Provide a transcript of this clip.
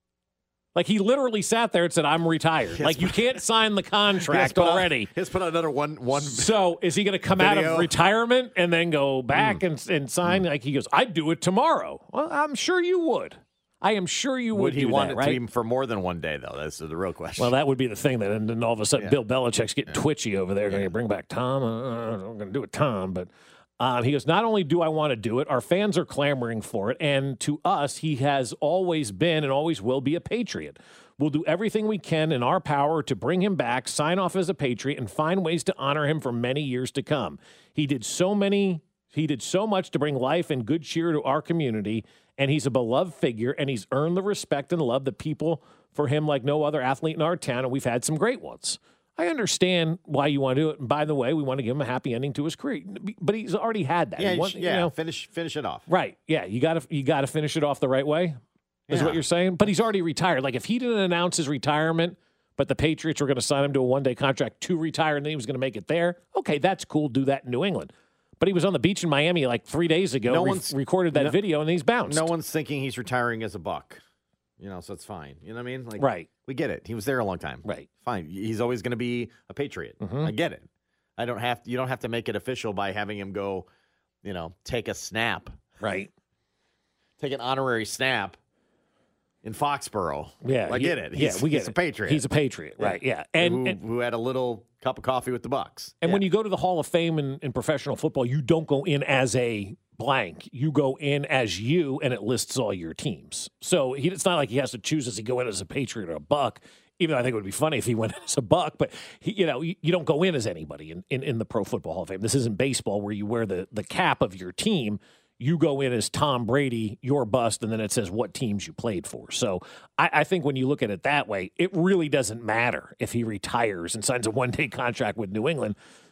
Like he literally sat there and said, "I'm retired." like you can't sign the contract already. Let's put out another one. One. So is he going to come out Video. Hmm. of retirement and then go back and, and sign? Like he goes, I'd do it tomorrow. Well, I'm sure you would. I am sure you would. Would he do want that, it right? to him for more than one day, though? That's the real question. Well, that would be the thing. That and then all of a sudden, Bill Belichick's getting twitchy over there. Going to bring back Tom. Uh, I'm going to do it, Tom. But um, he goes. Not only do I want to do it, our fans are clamoring for it, and to us, he has always been and always will be a patriot. We'll do everything we can in our power to bring him back, sign off as a patriot, and find ways to honor him for many years to come. He did so many. He did so much to bring life and good cheer to our community, and he's a beloved figure, and he's earned the respect and love that people for him like no other athlete in our town, and we've had some great ones. I understand why you want to do it. And by the way, we want to give him a happy ending to his career, but he's already had that. yeah, He you won- sh- you yeah. know, finish, finish it off. right. Yeah, you gotta you gotta finish it off the right way, is Yeah. what you're saying. But he's already retired. Like if he didn't announce his retirement, but the Patriots were going to sign him to a one day contract to retire, and then he was going to make it there. Okay, that's cool. Do that in New England. But he was on the beach in Miami like three days ago. No re- one's- recorded that no- video, and he's bounced. No one's thinking he's retiring as a buck. You know, so it's fine. You know what I mean? Like, Right. We get it. He was there a long time. Right. Fine. He's always going to be a patriot. Mhm. I get it. I don't have. You don't have to make it official by having him go. You know, take a snap, Right. take an honorary snap in Foxborough. Yeah, I he- get it. yeah, He's, we get he's a it. patriot. He's a patriot, right? Yeah, and who, and, who had a little cup of coffee with the Bucks. and when you go to the Hall of Fame in, in professional football, you don't go in as a blank. You go in as you, and it lists all your teams. So he, it's not like he has to choose as he go in as a Patriot or a Buck. Even though I think it would be funny if he went as a Buck, but he, you know, you, you don't go in as anybody in, in in the Pro Football Hall of Fame. This isn't baseball where you wear the the cap of your team. You go in as Tom Brady, your bust, and then it says what teams you played for. So I, I think when you look at it that way, it really doesn't matter if he retires and signs a one day contract with New England